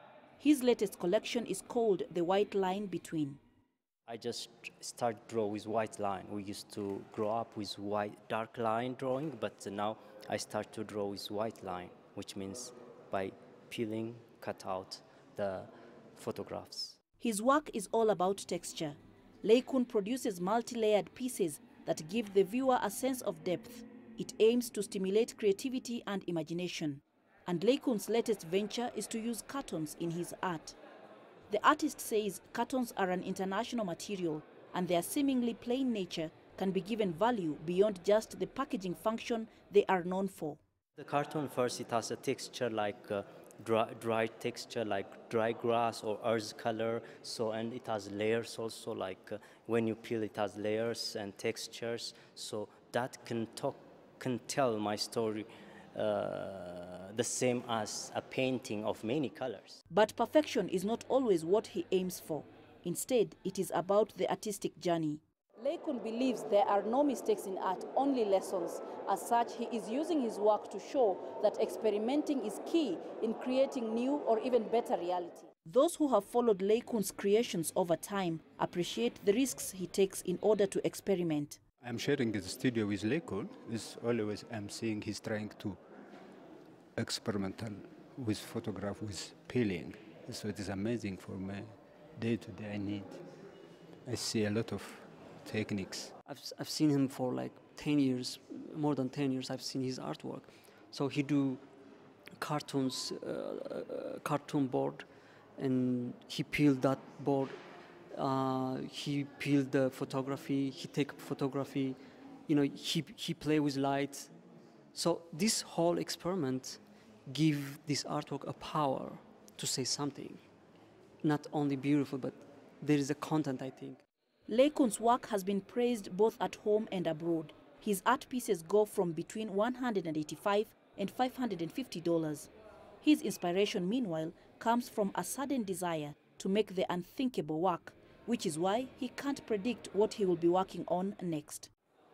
His latest collection is called The White Line Between. I just start draw with white line. We used to grow up with white dark line drawing, but now I start to draw with white line, which means by peeling, cut out the photographs. His work is all about texture. Leikun produces multi-layered pieces that give the viewer a sense of depth. It aims to stimulate creativity and imagination. And Leikun's latest venture is to use cartons in his art. The artist says cartons are an international material and their seemingly plain nature can be given value beyond just the packaging function they are known for. The carton first, it has a texture like uh, dry, dry texture like dry grass or earth color. So and it has layers also like uh, when you peel it has layers and textures. So that can talk, can tell my story uh, the same as a painting of many colors. But perfection is not always what he aims for. Instead, it is about the artistic journey. Leikun believes there are no mistakes in art, only lessons. As such, he is using his work to show that experimenting is key in creating new or even better reality. Those who have followed Leikun's creations over time appreciate the risks he takes in order to experiment. I'm sharing the studio with Leikun. Is always I'm seeing he's trying to experimental with photograph with peeling. So it is amazing for me. Day to day, I need. I see a lot of techniques. I've, I've seen him for like 10 years, more than 10 years. I've seen his artwork. So he do cartoons, uh, uh, cartoon board, and he peeled that board. Uh, he peeled the photography. He take photography. You know, he he play with light. So this whole experiment give this artwork a power to say something. Not only beautiful, but there is a content, I think. Leikun's work has been praised both at home and abroad. His art pieces go from between $185 and $550. His inspiration, meanwhile, comes from a sudden desire to make the unthinkable work, which is why he can't predict what he will be working on next.